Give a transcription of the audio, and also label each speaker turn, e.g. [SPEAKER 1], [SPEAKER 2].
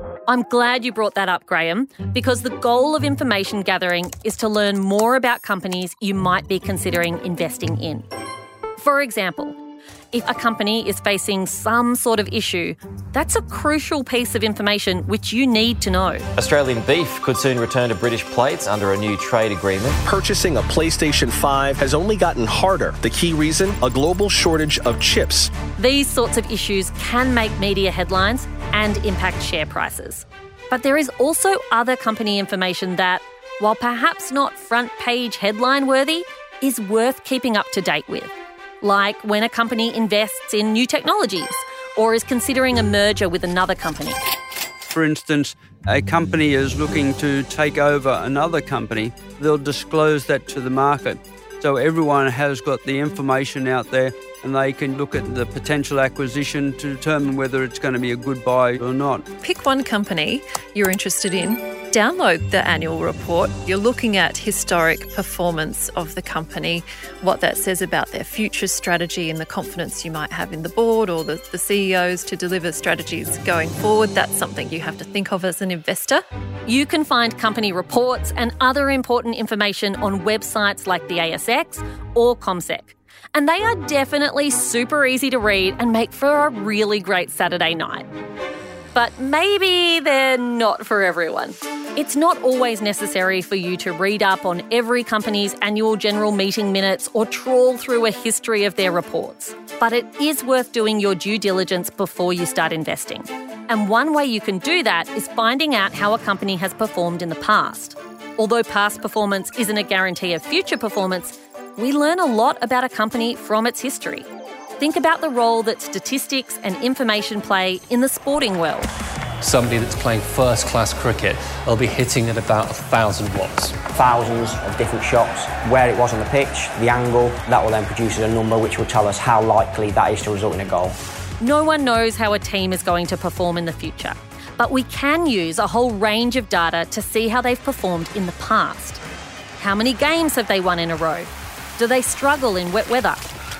[SPEAKER 1] I'm glad you brought that up, Graham, because the goal of information gathering is to learn more about companies you might be considering investing in. For example, if a company is facing some sort of issue, that's a crucial piece of information which you need to know.
[SPEAKER 2] Australian beef could soon return to British plates under a new trade agreement.
[SPEAKER 3] Purchasing a PlayStation 5 has only gotten harder. The key reason? A global shortage of chips.
[SPEAKER 1] These sorts of issues can make media headlines and impact share prices. But there is also other company information that, while perhaps not front page headline worthy, is worth keeping up to date with like when a company invests in new technologies or is considering a merger with another company.
[SPEAKER 4] For instance, a company is looking to take over another company, they'll disclose that to the market. So everyone has got the information out there and they can look at the potential acquisition to determine whether it's going to be a good buy or not.
[SPEAKER 5] Pick one company you're interested in, download the annual report. You're looking at historic performance of the company, what that says about their future strategy, and the confidence you might have in the board or the, the CEOs to deliver strategies going forward. That's something you have to think of as an investor.
[SPEAKER 1] You can find company reports and other important information on websites like the ASX or CommSec. And they are definitely super easy to read and make for a really great Saturday night. But maybe they're not for everyone. It's not always necessary for you to read up on every company's annual general meeting minutes or trawl through a history of their reports. But it is worth doing your due diligence before you start investing. And one way you can do that is finding out how a company has performed in the past. Although past performance isn't a guarantee of future performance, we learn a lot about a company from its history. Think about the role that statistics and information play in the sporting world.
[SPEAKER 6] Somebody that's playing first class cricket will be hitting at about a thousand watts.
[SPEAKER 7] Thousands of different shots, where it was on the pitch, the angle, that will then produce a number which will tell us how likely that is to result in a goal.
[SPEAKER 1] No one knows how a team is going to perform in the future, but we can use a whole range of data to see how they've performed in the past. How many games have they won in a row? Do they struggle in wet weather?